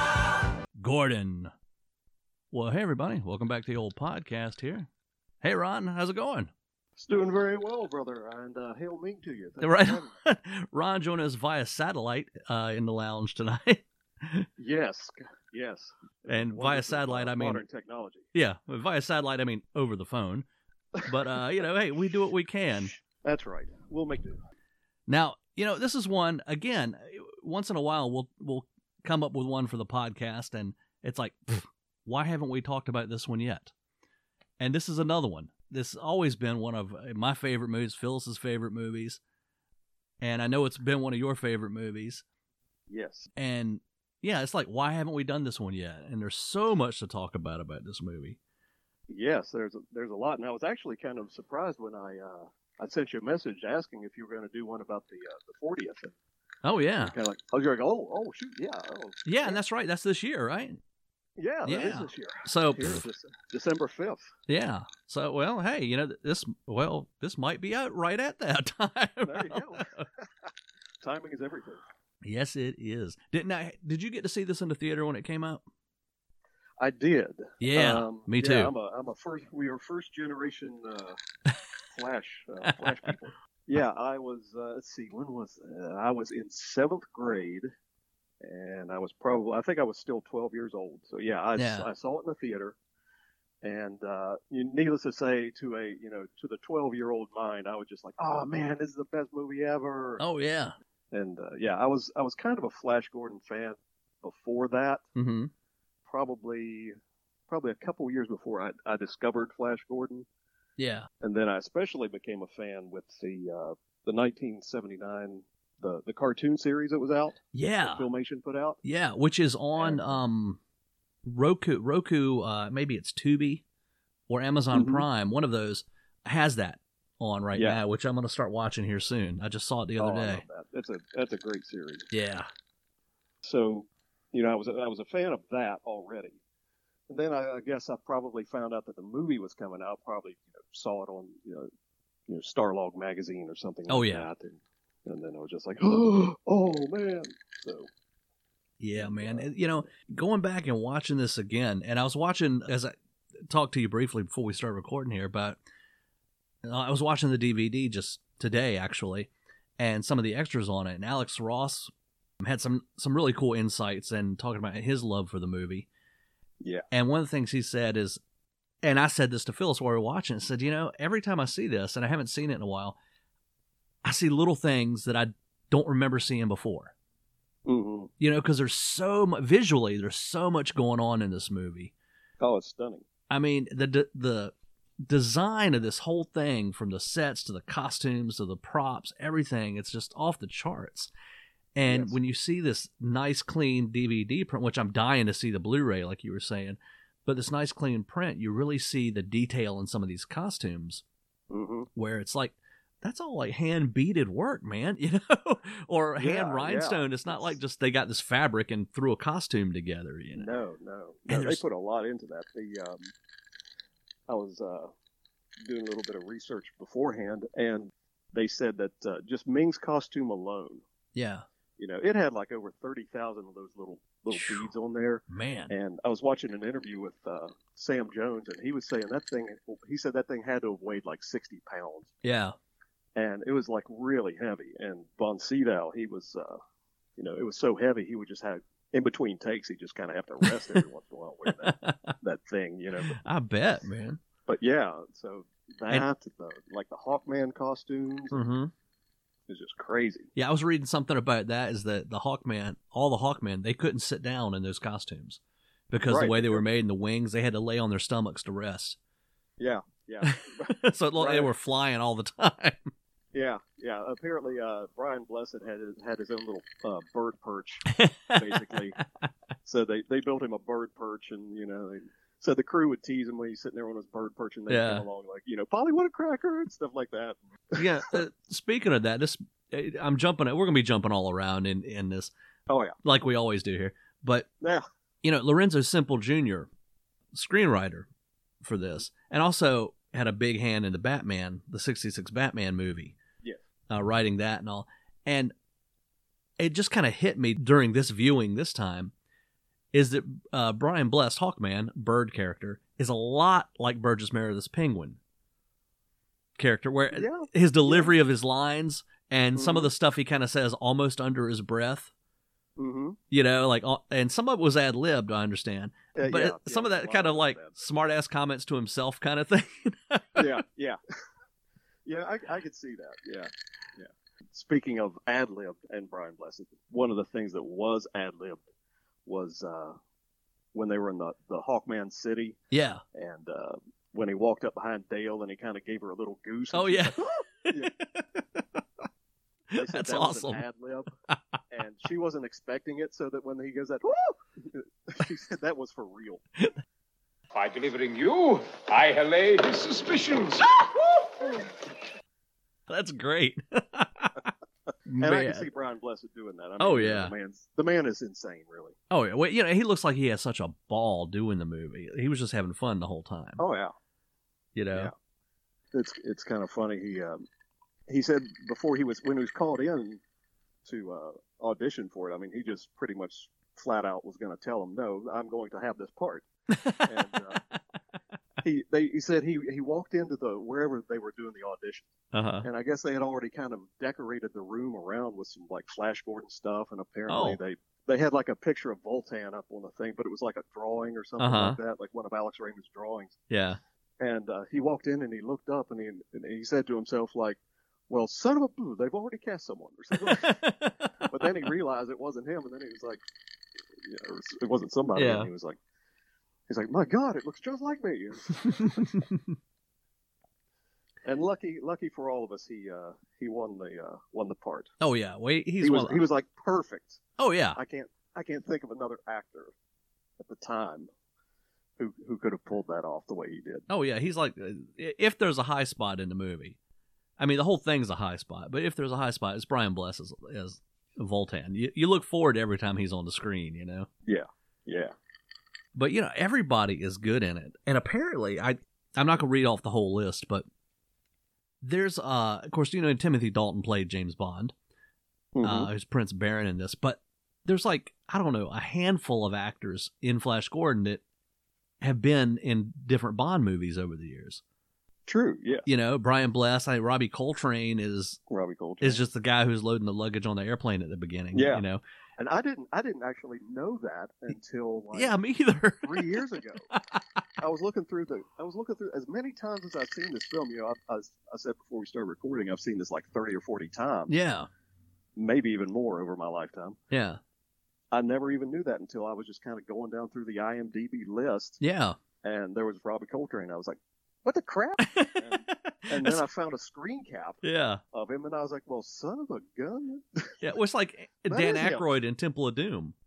Gordon. Well, hey, everybody. Welcome back to the old podcast here. Hey, Ron, how's it going? It's doing very well, brother, and uh, hail me to you. Thank you Right. for having me. Ron joined us via satellite uh, in the lounge tonight. Yes, yes. And Wonderful, via satellite, uh, I mean- modern technology. yeah, via satellite, I mean over the phone. But, uh, you know, hey, we do what we can. That's right. We'll make do. Now, you know, this is one again. Once in a while, we'll we'll come up with one for the podcast, and it's like, pfft, why haven't we talked about this one yet? And this is another one. This has always been one of uh, my favorite movies, Phyllis's favorite movies, and I know it's been one of your favorite movies. Yes, And yeah, it's like, why haven't we done this one yet? And there's so much to talk about about this movie. yes. There's a, there's a lot, and I was actually kind of surprised when I uh, I sent you a message asking if you were going to do one about the uh, the fortieth. Oh yeah, Kind of like, oh, you're like, oh, oh, shoot, yeah, oh, yeah, and that's right. That's this year, right? yeah, that is Yeah. this year. So. Here, pfft, this- December fifth. Yeah. So, well, hey, you know th- this. Well, this might be out right at that time. There you go. Timing is everything. yes, it is. Didn't I? Did you get to see this in the theater when it came out? I did. Yeah, Um, me yeah, too. I'm a, I'm a first. We are first generation uh, Flash, uh, Flash people. Yeah, I was. Uh, let's see, when was uh, I was in seventh grade, and I was probably. I think I was still 12 years old. So yeah, I, s- Yeah. I saw it in the theater, and uh, you- needless to say, to a you know to the 12 year old mind, I was just like, oh man, this is the best movie ever. Oh yeah. And uh, yeah, I was I was kind of a Flash Gordon fan before that Mm-hmm. probably probably a couple years before I, I discovered Flash Gordon, Yeah. and then I especially became a fan with the uh, the 1979 the the cartoon series that was out, Yeah. that Filmation put out. Yeah. Which is on Yeah. um, Roku. Roku. Uh, maybe it's Tubi or Amazon Mhm. Prime. One of those has that on right Yeah. now, which I'm going to start watching here soon. I just saw it the Oh, other I love day. that. That's a that's a great series. Yeah. So, you know, I was I was a fan of that already. And then I, I guess I probably found out that the movie was coming out. Probably you know, saw it on you know, you know Starlog magazine or something. Oh, like yeah. that. And, and then I was just like, oh, oh man. So Yeah, man. And, You know, going back and watching this again, and I was watching as I talked to you briefly before we started recording here, but uh, I was watching the DVD just today actually, and some of the extras on it, and Alex Ross had some some really cool insights and talking about his love for the movie. Yeah. And one of the things he said is, and I said this to Phyllis while we were watching, it, said, you know, every time I see this, and I haven't seen it in a while, I see little things that I don't remember seeing before mhm. you know because there's so mu visually there's so much going on in this movie oh, it's stunning. i mean the de- the design of this whole thing from the sets to the costumes to the props everything it's just off the charts and Yes. when you see this nice clean dvd print which i'm dying to see the blu-ray like you were saying but this nice clean print you really see the detail in some of these costumes Mm-hmm. where it's like that's all like hand beaded work, man, you know, or Yeah, yeah. hand rhinestone. It's not like just they got this fabric and threw a costume together, you know. No, And no, no they there's- put a lot into that. The um, I was uh, doing a little bit of research beforehand, and they said that uh, just Ming's costume alone, Yeah, you know, it had like over thirty thousand of those little little Phew. beads on there. man. And I was watching an interview with uh, Sam Jones, and he was saying that thing. He said that thing had to have weighed like sixty pounds, Yeah, and it was like really heavy. And Von Sydow, he was, uh, you know, it was so heavy he would just have in between takes, he just kind of have to rest every once in a while with that, that thing, you know. But, I bet, man. but yeah, so that And- the, like the Hawkman costumes hmm is just crazy. Yeah, I was reading something about that. Is that the Hawkman? All the Hawkmen they couldn't sit down in those costumes because the Right, way they were made and the wings, they had to lay on their stomachs to rest. Yeah, yeah, so it looked like they Right. were flying all the time. yeah, yeah. Apparently, uh, Brian Blessed had his, had his own little uh, bird perch, basically. so they they built him a bird perch, and you know. They, so the crew would tease him when he's sitting there on his bird perch, and they would Yeah. come along like, you know, Polly, what a cracker, and stuff like that. yeah. Uh, speaking of that, this uh, I'm jumping. We're gonna be jumping all around in in this, Oh, yeah. like we always do here. But Yeah. you know, Lorenzo Simple Jr., screenwriter for this, and also had a big hand in the Batman, the '66 Batman movie. Yes. uh, writing that and all, and it just kind of hit me during this viewing this time, is that uh, Brian Blessed Hawkman, Bird character, is a lot like Burgess Meredith's Penguin character, where Yeah. his delivery of his lines and some of Mhm. the stuff he kind of says almost under his breath Mm-hmm. you know like all- and some of it was ad libbed i understand Uh, but it- some of that kind of like smart ass comments to himself kind of thing yeah, yeah, yeah. I, I could see that. Yeah, yeah. Speaking of ad lib and Brian Blessed, one of the things that was ad libbed was uh, when they were in the the Hawkman City, yeah and uh, when he walked up behind Dale and he kind of gave her a little goose. and oh she- yeah Yeah. they said that's that was awesome An ad lib, and she wasn't expecting it, so that when he goes that, she said that was for real. By delivering you, I allay his suspicions. that's great And I man. can see Brian Blessed doing that. I mean, Oh, you know, yeah. the man's the man is insane, really. oh yeah well, you know he looks like he has such a ball doing the movie he was just having fun the whole time Oh yeah. you know yeah. it's it's kind of funny. He um, he said before he was when he was called in to uh, audition for it. I mean, he just pretty much flat out was going to tell him, "No, I'm going to have this part." and uh, he they he said he he walked into the wherever they were doing the audition, uh-huh and I guess they had already kind of decorated the room around with some like Flash Gordon stuff, and apparently Oh. they. They had like a picture of Voltan up on the thing, but it was like a drawing or something Uh-huh. like that, like one of Alex Raymond's drawings yeah and uh, he walked in and he looked up and he, and he said to himself like well son of a boo they've already cast someone or something like that. but then he realized it wasn't him and then he was like yeah, it, was, it wasn't somebody Yeah. and he was like he's like my god it looks just like me and lucky lucky for all of us he uh he won the uh won the part oh yeah wait he's he one was of he the- was like perfect oh yeah i can't i can't think of another actor at the time who who could have pulled that off the way he did Oh yeah, he's like uh, if there's a high spot in the movie. I mean, the whole thing's a high spot, but if there's a high spot, it's Brian Bless as, as Voltan. You, you look forward to every time he's on the screen, you know. yeah But you know, everybody is good in it, and apparently, I I'm not gonna read off the whole list, but there's uh, of course, you know, Timothy Dalton played James Bond Mhm. uh, who's Prince Baron in this. But there's like I don't know a handful of actors in Flash Gordon that have been in different Bond movies over the years. true yeah You know, Brian Bless, I Robbie Coltrane is robbie Coltrane. is just the guy who's loading the luggage on the airplane at the beginning. Yeah. you know, And I didn't I didn't actually know that until like yeah, me either. three years ago. I was looking through the I was looking through as many times as I've seen this film. You know, I, I, I said before we started recording, I've seen this like thirty or forty times, yeah, maybe even more over my lifetime. yeah, I never even knew that until I was just kind of going down through the IMDb list, yeah. and there was Robbie Coltrane. I was like, "What the crap!" And- And then I found a screen cap yeah, of him, and I was like, "Well, son of a gun, yeah. It was like eh, That Dan is him. Aykroyd in Temple of Doom.